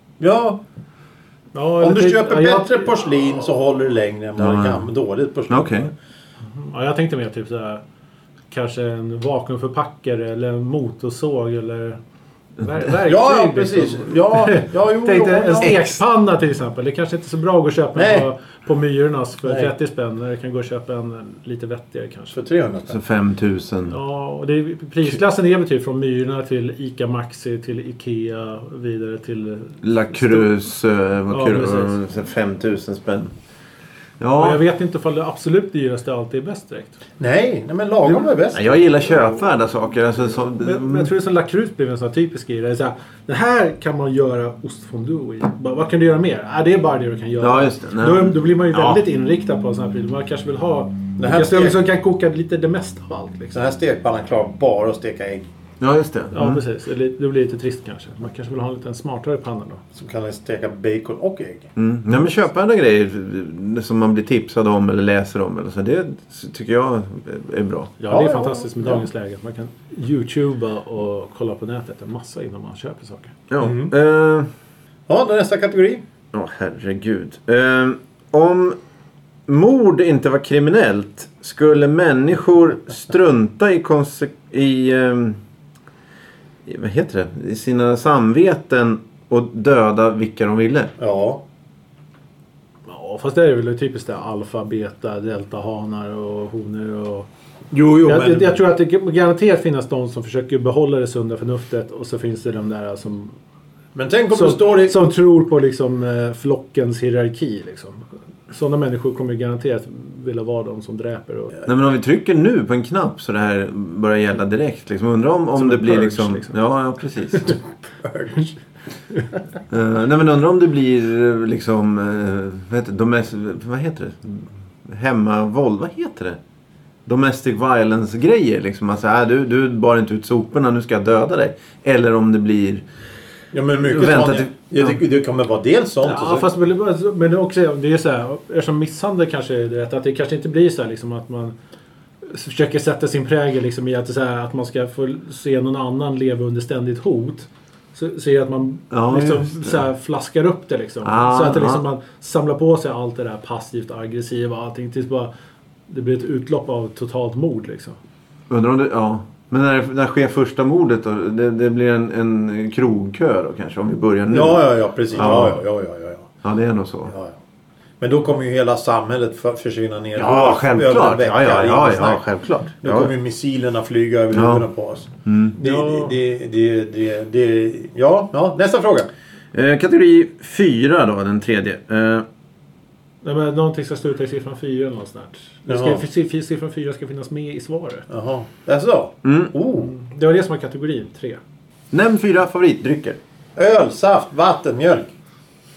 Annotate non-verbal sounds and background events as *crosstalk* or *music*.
Ja, Ja, om eller du typ- köper ja, jag- bättre porslin så håller du längre än vad Ja. du kan dåligt porslin. Okej. Ja, jag tänkte mer typ så här. Kanske en vakuumförpackare eller en motorsåg eller... Ver- verktyg, Ja, ja, liksom. precis. Ja, ja, jo, jo, Tänkte en ja. stekpanna till exempel. Det kanske inte är så bra att gå och köpa Nej. en på, på Myrornas för Nej. 30 spänn. Jag kan gå och köpa en lite vettigare kanske. För 300 Så spänn. 5000. Ja, och det är, prisklassen är väl typ från Myrorna till ICA Maxi till IKEA vidare till... La Cruz. eh, Ja, Vad kul. precis. Ja, 5000 spänn. Och jag Ja. vet inte ifall det absolut dyraste alltid är bäst direkt. Nej, nej, men lagom är bäst. Nej, Jag gillar köpvärda saker. Alltså, så, Men, men jag tror det är som lakrut blev en sån här typisk grej. där det är så här, Den här kan man göra ostfondue i. Bara, vad kan du göra mer? Ah, det är bara det du kan göra. Ja, just det. Nej. Då, då blir man ju Ja. väldigt inriktad på en sån här pryl. Man kanske vill ha... Det här- Jag skulle liksom kan koka lite det mesta av allt. Liksom. Mm. Den här stekpannan klarar bara att steka ägg. Ja, just det. Ja, precis. Det blir det blir lite trist kanske. Man kanske vill ha en lite smartare panna då. Så kan den steka bacon och ägg. Mm. Nej, men köpvärda grejer eh, som man blir tipsad om eller läser om. Eller så, det tycker jag är bra. Ja, Ja, det är ja, fantastiskt med ja. dagens läge. Man kan youtuba och kolla på nätet en massa innan man köper saker. Ja. Mm. Eh, Ja, då nästa kategori. Ja, herregud. Eh, om mord inte var kriminellt skulle människor strunta i, konse- i, ehm, i vad heter det? I sina samveten och döda vilka de ville. Ja. Ja, fast det är väl typiskt det. Alfa, beta, delta, hanar och honor och... Jo, jo, Jag, jag, jag tror att det garanterat finns de som försöker behålla det sunda förnuftet och så finns det de där som, Men tänk om det står som, i... som tror på liksom, eh, flockens hierarki. Liksom. Sådana människor kommer ju garanterat vilja vara de som dräper. Och, Nej, men om vi trycker nu på en knapp så det här börjar gälla direkt. Liksom. Undrar om, om Som det en blir purge, liksom... liksom. Ja, ja *laughs* precis. Eh, nej men undrar om det blir eh, liksom... eh, vad, heter, domes, vad heter det? Hemmavåld. Vad heter det? Domestic violence-grejer. Liksom. Alltså, äh, du, du bar inte ut soporna, nu ska jag döda dig. Eller om det blir... Ja, men mycket Vänta sånt. till- Jag tycker det kommer vara dels sånt och Ja, så... fast men, alltså, men det är också, det är så här, eftersom misshandel kanske är det rätta, att det kanske inte blir så här liksom att man försöker sätta sin prägel liksom i att, så här, att man ska få se någon annan leva under ständigt hot. Så, så är det att man Ja, just liksom, det. så här, flaskar upp det liksom. Ah, så att det, liksom, ah. man samlar på sig allt det där passivt aggressiva och allting tills bara det blir ett utlopp av totalt mord liksom. Undrar om det... Ja. Men när, när sker första mordet då? Det, det blir en, en krogkö då kanske? Om vi börjar nu. Ja, ja, ja, precis. Ja, Ja. ja, ja, ja, ja, ja. ja det är nog så. ja, ja. Men då kommer ju hela samhället för, försvinna ner. Ja, självklart. Ja, ja, ja, ja, självklart. Nu Ja. kommer ju missilerna flyga över Ja. Mm. huvudena på oss. Det, Ja. det, det, det, det, det, ja, ja, nästa fråga. Eh, kategori 4 då, den tredje. Eh, Nej, men någonting ska sluta i siffran 4 eller något sånt där. Det Jaha. ska- siff- Siffran 4 ska finnas med i svaret. Jaha, jaså? Mm. Oh, Det var det som var kategorin 3. nämn fyra favoritdrycker. öl, saft, vatten, mjölk.